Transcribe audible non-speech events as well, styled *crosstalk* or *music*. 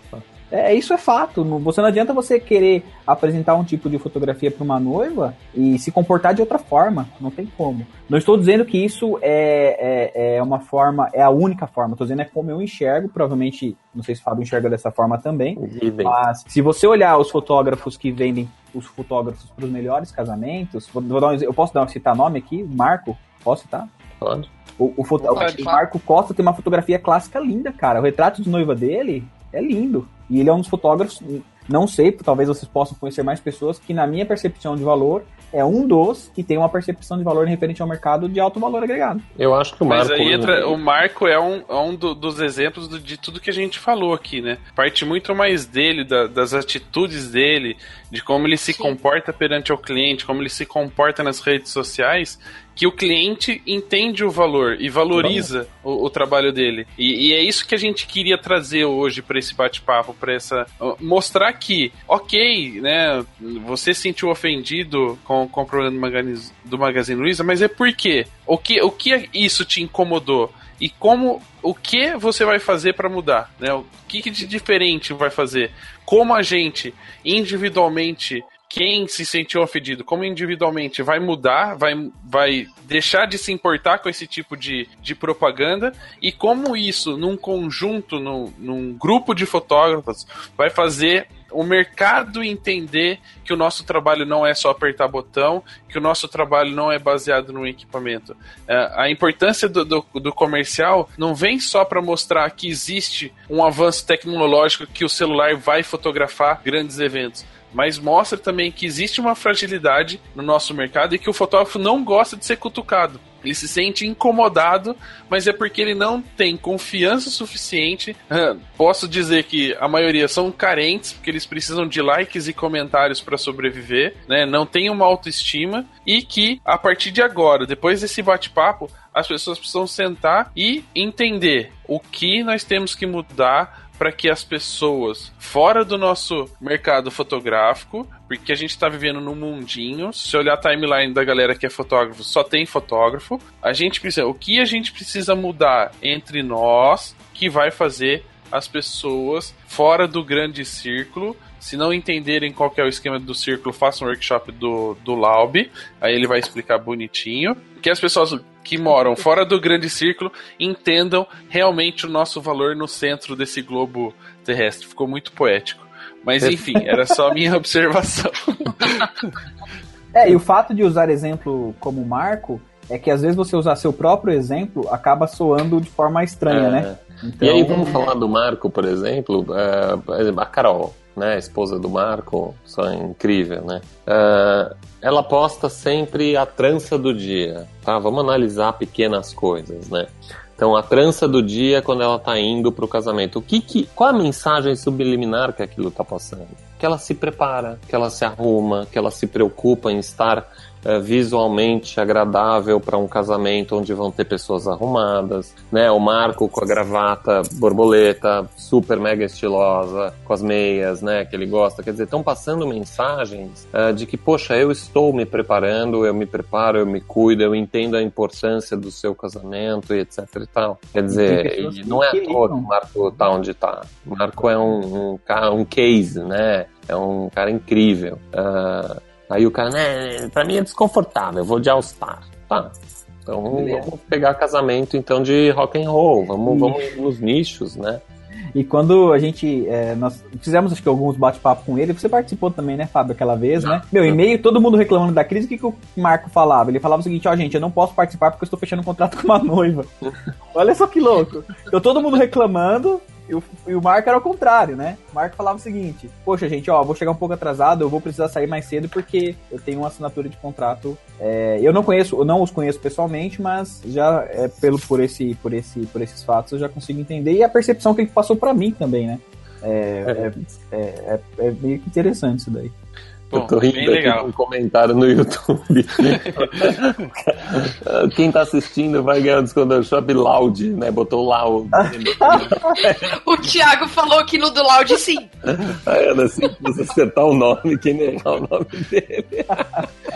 É, isso é fato. Você não adianta você querer apresentar um tipo de fotografia para uma noiva e se comportar de outra forma. Não tem como. Não estou dizendo que isso é, é, é uma forma, é a única forma. Estou dizendo é como eu enxergo. Provavelmente, não sei se o Fábio enxerga dessa forma também. Mas se você olhar os fotógrafos que vendem os fotógrafos para os melhores casamentos, vou, vou um, eu posso dar citar nome aqui? Marco? Posso citar? Pode. O, o, foto, o Marco Costa tem uma fotografia clássica linda, cara. O retrato de noiva dele é lindo. E ele é um dos fotógrafos, não sei, talvez vocês possam conhecer mais pessoas, que na minha percepção de valor, é um dos que tem uma percepção de valor referente ao mercado de alto valor agregado. Eu acho que o Marco. Mas aí entra, o Marco é um, é um do, dos exemplos do, de tudo que a gente falou aqui, né? Parte muito mais dele, da, das atitudes dele, de como ele se Sim. comporta perante o cliente, como ele se comporta nas redes sociais, que o cliente entende o valor e valoriza o, o, trabalho dele. E, e, é isso que a gente queria trazer hoje para esse bate-papo, para essa mostrar que, ok, né, você se sentiu ofendido com, com o problema do Magazine, do Magazine Luiza, mas é por quê? O que, o que isso te incomodou? e como o que você vai fazer para mudar, né? O que, que de diferente vai fazer? Como a gente individualmente quem se sentiu ofendido, como individualmente vai mudar, vai, vai deixar de se importar com esse tipo de, de propaganda e como isso, num conjunto, num, num grupo de fotógrafos, vai fazer o mercado entender que o nosso trabalho não é só apertar botão, que o nosso trabalho não é baseado no equipamento. É, a importância do, do, do, comercial não vem só para mostrar que existe um avanço tecnológico que o celular vai fotografar grandes eventos mas mostra também que existe uma fragilidade no nosso mercado e que o fotógrafo não gosta de ser cutucado. Ele se sente incomodado, mas é porque ele não tem confiança suficiente. Posso dizer que a maioria são carentes, porque eles precisam de likes e comentários para sobreviver, né? Não tem uma autoestima e que a partir de agora, depois desse bate-papo, as pessoas precisam sentar e entender o que nós temos que mudar para que as pessoas fora do nosso mercado fotográfico, porque a gente está vivendo num mundinho, se olhar a timeline da galera que é fotógrafo, só tem fotógrafo. A gente precisa, o que a gente precisa mudar entre nós que vai fazer as pessoas fora do grande círculo se não entenderem qual é o esquema do círculo, façam um workshop do, do Laub. Aí ele vai explicar bonitinho. Que as pessoas que moram fora do grande círculo entendam realmente o nosso valor no centro desse globo terrestre. Ficou muito poético. Mas enfim, era só a minha *laughs* observação. *laughs* É, e o fato de usar exemplo como marco é que às vezes você usar seu próprio exemplo acaba soando de forma estranha, É. né? E aí vamos falar do Marco, por exemplo, é, por exemplo, a Carol, né, a esposa do Marco, só é incrível, né? É, ela posta sempre a trança do dia, tá? Vamos analisar pequenas coisas, né? Então, a trança do dia quando ela tá indo pro casamento. O que que, qual a mensagem subliminar que aquilo tá passando? Que ela se prepara, que ela se arruma, que ela se preocupa em estar é, visualmente agradável para um casamento onde vão ter pessoas arrumadas, né? O Marco com a gravata borboleta, super mega estilosa, com as meias, né? Que ele gosta. Quer dizer, estão passando mensagens é, de que, poxa, eu estou me preparando, eu me preparo, eu me cuido, eu entendo a importância do seu casamento e etc e tal. Quer dizer, não é à toa que o. Marco tá onde tá. O Marco é um, um, um case, né? É um cara incrível. Ah, Aí o cara, né, pra mim é desconfortável, eu vou de All-Star. Tá. Então Beleza. vamos pegar casamento então de rock and roll, vamos, vamos nos nichos, né? E quando a gente. é, nós fizemos acho que alguns bate-papo com ele, você participou também, né, Fábio, aquela vez, né? Meu, e-mail, todo mundo reclamando da crise, o que, que o Marco falava? Ele falava o seguinte, ó, gente, eu não posso participar porque eu estou fechando um contrato *laughs* com uma noiva. *laughs* Olha só que louco. Então todo mundo reclamando. E o, e o Marco era o contrário, né? O Marco falava o seguinte: Poxa, gente, ó, vou chegar um pouco atrasado, eu vou precisar sair mais cedo porque eu tenho uma assinatura de contrato. É, eu não conheço, eu não os conheço pessoalmente, mas já é, pelo por esse, por esse, por esses fatos eu já consigo entender e a percepção que ele passou pra mim também, né? É, é, é, é meio que interessante isso daí. Bom, eu tô rindo bem aqui legal. com um comentário no YouTube. *laughs* Quem tá assistindo vai ganhar um desconto do Shop Loud, né? Botou Loud. *laughs* O Thiago falou que no do Loud sim. *laughs* Ana, se você acertar o nome, quem errar o nome dele.